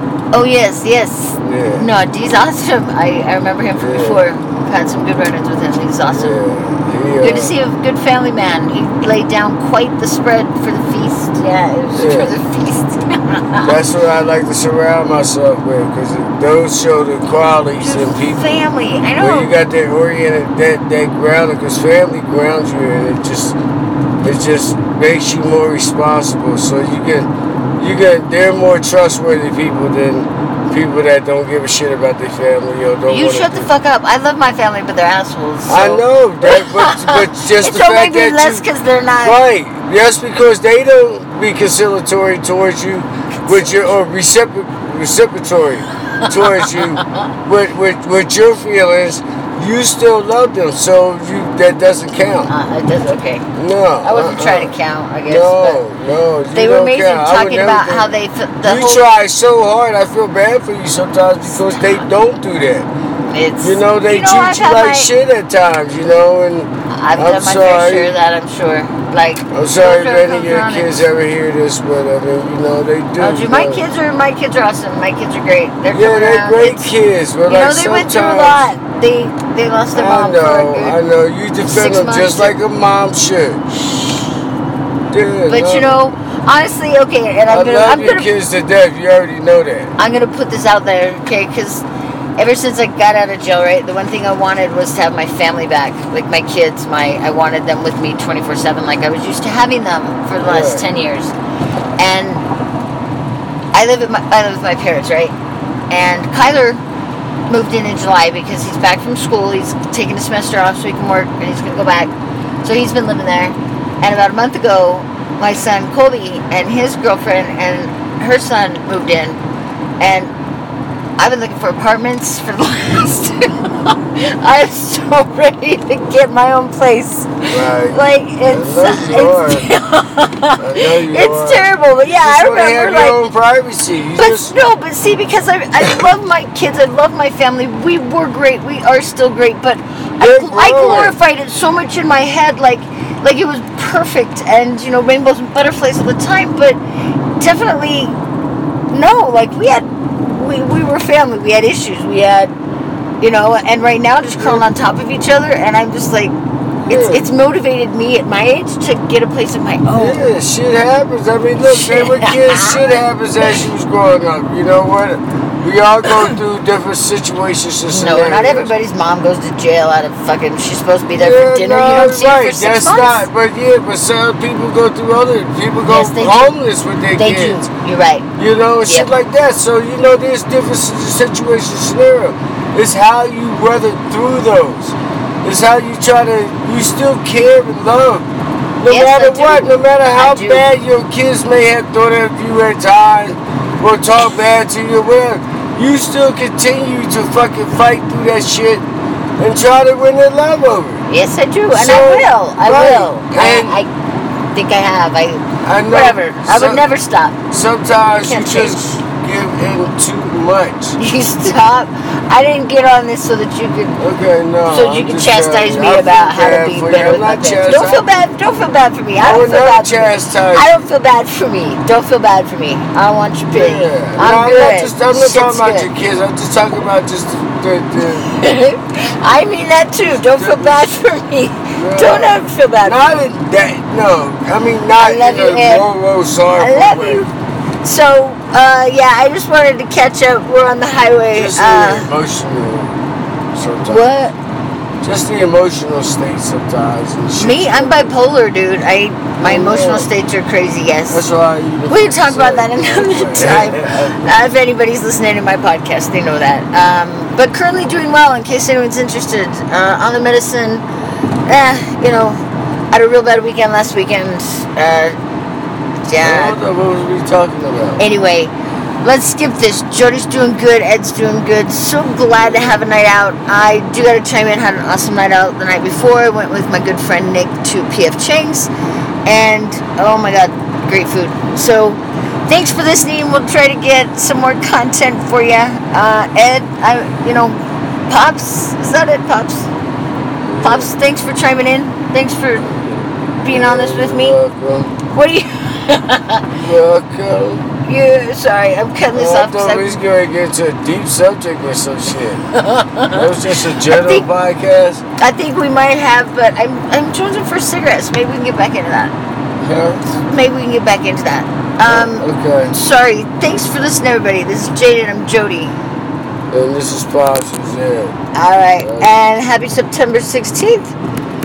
Oh, yes, yes. Yeah. No, D's awesome. I, I remember him from Yeah. before. I've had some good run-ins with him. He's awesome. Yeah. He, uh, Good to see a good family man. He laid down quite the spread for the feast. Yeah, it was Yeah. for the feast. That's what I like to surround myself with, because those show the qualities in Good people. family. I know. When you got that oriented, that that grounding, because family grounds you, and it just it just makes you more responsible. So you can you can they're more trustworthy people than people that don't give a shit about their family or don't. You wanna shut the do- fuck up. I love my family, but they're assholes. So. I know, that, but but just it's the fact only that be less you, because they're not. Right. That's because they don't be conciliatory towards you with your or recipro- reciprocatory towards you with, with with your feelings. You still love them, so you that doesn't count. Uh, it does, okay. No. I wasn't uh-uh. trying to count. I guess. No, no. you But they were don't amazing count. I would talking never about think- how they feel. The you whole, try so hard. I feel bad for you sometimes because they don't do that. It's, You know they I've treat you had like my- shit at times. You know, and I've I'm done my fair sorry. share of that. I'm sure. Like. I'm sorry if Children any of comes your around and- kids ever hear this, but I mean, you know, they do. Oh, dude, my you know. kids are my kids are awesome. My kids are great. They're Yeah, coming they're around. great It's- kids, but You like know they went through sometimes. a lot. They they lost their I mom know, for a I good. know. You defend six them months. just like a mom should. Yeah, But you no, know, honestly, okay, and I'm I gonna, love I'm your gonna, kids to death. You already know that. I'm gonna put this out there, okay? Because ever since I got out of jail, right, the one thing I wanted was to have my family back, like my kids. My I wanted them with me 24 seven, like I was used to having them for the last 10 Right. years. And I live at my I live with my parents, right? And Kyler moved in in July because he's back from school. He's taking a semester off so he can work, and he's gonna go back. So he's been living there. And about a month ago, my son Colby and his girlfriend and her son moved in, and I've been looking for apartments for the last. I'm so ready to get my own place. Right. Like it's love you it's, I know you it's are. terrible, but yeah, you I just wanna remember have like your own privacy. You but just no, but see, because I, I love my kids, I love my family. We were great, we are still great, but I, They're gl- I growing. glorified it so much in my head, like like it was perfect, and you know rainbows and butterflies all the time. But definitely, no, like we had, we we were family. We had issues. We had, you know, and right now just curling on top of each other, and I'm just like, it's Yeah. it's motivated me at my age to get a place of my own. Yeah, shit happens. I mean, look, they were kids. Shit happens as she was growing up. You know what? We all go through different situations and No, scenarios. not everybody's mom goes to jail out of fucking. She's supposed to be there for dinner. no, you don't see her right. for six That's months. not. But yeah, but some people go through other. People go Yes, they do. homeless with their they kids. do. You're right. You know, and shit Yeah. like that. So you know, there's different s- situation scenario. It's how you weather through those. It's how you try to. You still care and love, no Yes, I matter do. what, no matter how do. bad your kids may have thought of you at times, or talk bad to you, whatever. You still continue to fucking fight through that shit and try to win their love over. Yes, I do, and So, I will. I right, will. and- I, I think I have. I I know. whatever. I would some- never stop. Sometimes you Can't just give in too much. You stop. I didn't get on this so that you could. Okay, no. So you I'm can just chastise telling you, me I feel about how to bad be for you. better I'm with my not kids. Don't chastising- feel bad. Don't feel bad for me. I I don't would feel not bad. For me. chastise. I don't feel bad for me. Don't feel bad for me. I don't want your Yeah. pity. no, I'm I'm good. not just. I'm not Shit's talking about good. your kids. I'm just talking about just the. the I mean that too. Don't feel bad for me. Don't ever feel bad. for not in that. No, I mean not I love in you, a Ed. whoa, whoa, me. sorry. I love you. So uh, yeah, I just wanted to catch up. We're on the highway. Just the Uh, emotional. Sometimes. what? Just the emotional state sometimes. And shit. Me? I'm bipolar, dude. I my Oh, emotional man. states are crazy. Yes. That's why you. We can talk about that another time. Uh, if anybody's listening to my podcast, they know that. Um, but currently doing well. In case anyone's interested, uh, on the medicine. Eh, you know, had a real bad weekend last weekend. Uh, yeah. What the- what was we talking about? Anyway, let's skip this. Jody's doing good. Ed's doing good. So glad to have a night out. I do gotta chime in. Had an awesome night out the night before. I went with my good friend Nick to PF Chang's, and oh my god, great food. So, thanks for listening. We'll try to get some more content for you. Uh, Ed, I, you know, Pops, is that it, Pops? Pops, thanks for chiming in. Thanks for being on this with me. Welcome. What do you? Welcome. you sorry, I'm cutting this Well, off I 'cause thought we I'm was gonna get to a deep subject with some shit. That was just a general think- podcast. I think we might have, but I'm I'm choosing for cigarettes. Maybe we can get back into that. Huh? Maybe we can get back into that. Um, okay. sorry. Thanks for listening, everybody. This is Jaden. I'm Jody. And this is Pops who's in. All right, and happy September 16th.